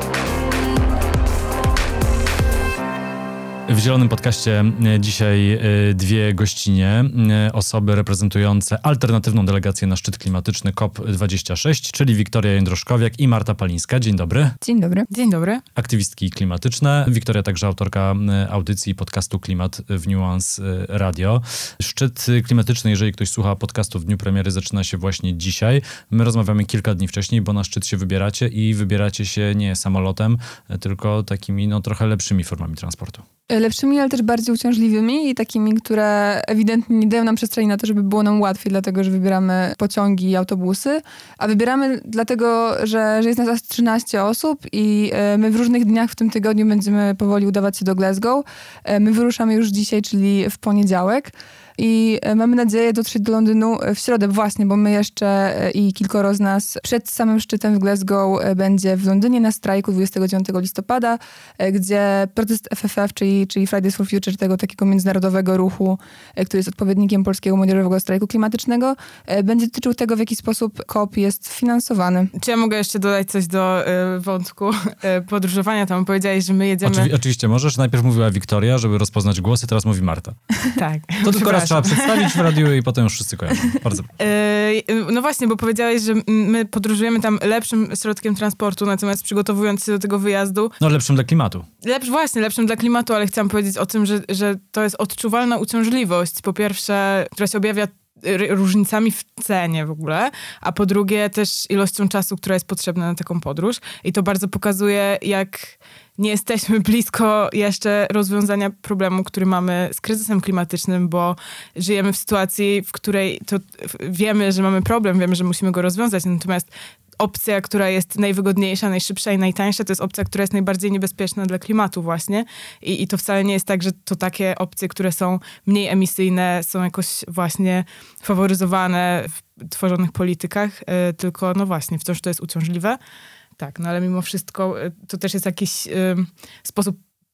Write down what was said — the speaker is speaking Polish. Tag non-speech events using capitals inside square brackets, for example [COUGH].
W Zielonym Podcaście e, dzisiaj e, dwie gościnie, e, osoby reprezentujące alternatywną delegację na szczyt klimatyczny COP26, czyli Wiktoria Jędroszkowiak i Marta Palińska. Dzień dobry. Dzień dobry. Dzień dobry. Aktywistki klimatyczne. Wiktoria także autorka audycji podcastu Klimat w Nuance Radio. Szczyt klimatyczny, jeżeli ktoś słucha podcastu w dniu premiery, zaczyna się właśnie dzisiaj. My rozmawiamy kilka dni wcześniej, bo na szczyt się wybieracie i wybieracie się nie samolotem, tylko takimi no, trochę lepszymi formami transportu lepszymi, ale też bardziej uciążliwymi i takimi, które ewidentnie nie dają nam przestrzeni na to, żeby było nam łatwiej, dlatego że wybieramy pociągi i autobusy, a wybieramy dlatego, że, że jest nas 13 osób i e, my w różnych dniach w tym tygodniu będziemy powoli udawać się do Glasgow. E, my wyruszamy już dzisiaj, czyli w poniedziałek i e, mamy nadzieję dotrzeć do Londynu e, w środę właśnie, bo my jeszcze e, i kilkoro z nas przed samym szczytem w Glasgow będzie w Londynie na strajku 29 listopada, gdzie protest FFF, czyli, czyli Fridays for Future, tego takiego międzynarodowego ruchu, który jest odpowiednikiem polskiego młodzieżowego strajku klimatycznego, będzie dotyczył tego, w jaki sposób COP jest finansowany. Czy ja mogę jeszcze dodać coś do y, wątku y, podróżowania? Tam powiedziałeś, że my jedziemy... Oczywi oczywiście możesz. Najpierw mówiła Wiktoria, żeby rozpoznać głosy, teraz mówi Marta. tak. To tylko raz trzeba przedstawić w radiu i potem już wszyscy kojarzą. Bardzo. Yy, no właśnie, bo powiedziałeś, że my podróżujemy tam lepszym środkiem transportu, natomiast przygotowując się do tego wyjazdu... No lepszym dla klimatu. Lepsz, właśnie, lepszym dla klimatu, ale chciałam powiedzieć o tym, że, że to jest odczuwalna uciążliwość. Po pierwsze, która się objawia różnicami w cenie w ogóle, a po drugie też ilością czasu, która jest potrzebna na taką podróż. I to bardzo pokazuje, jak nie jesteśmy [LAUGHS] blisko jeszcze rozwiązania problemu, który mamy z kryzysem klimatycznym, bo żyjemy w sytuacji, w której to wiemy, że mamy problem, wiemy, że musimy go rozwiązać, natomiast opcja, która jest najwygodniejsza, najszybsza i najtańsza, to jest opcja, która jest najbardziej niebezpieczna dla klimatu właśnie. I, I to wcale nie jest tak, że to takie opcje, które są mniej emisyjne, są jakoś właśnie faworyzowane w tworzonych politykach, yy, tylko no właśnie, wciąż to jest uciążliwe. Tak, no ale mimo wszystko y, to też jest jakiś y, sposób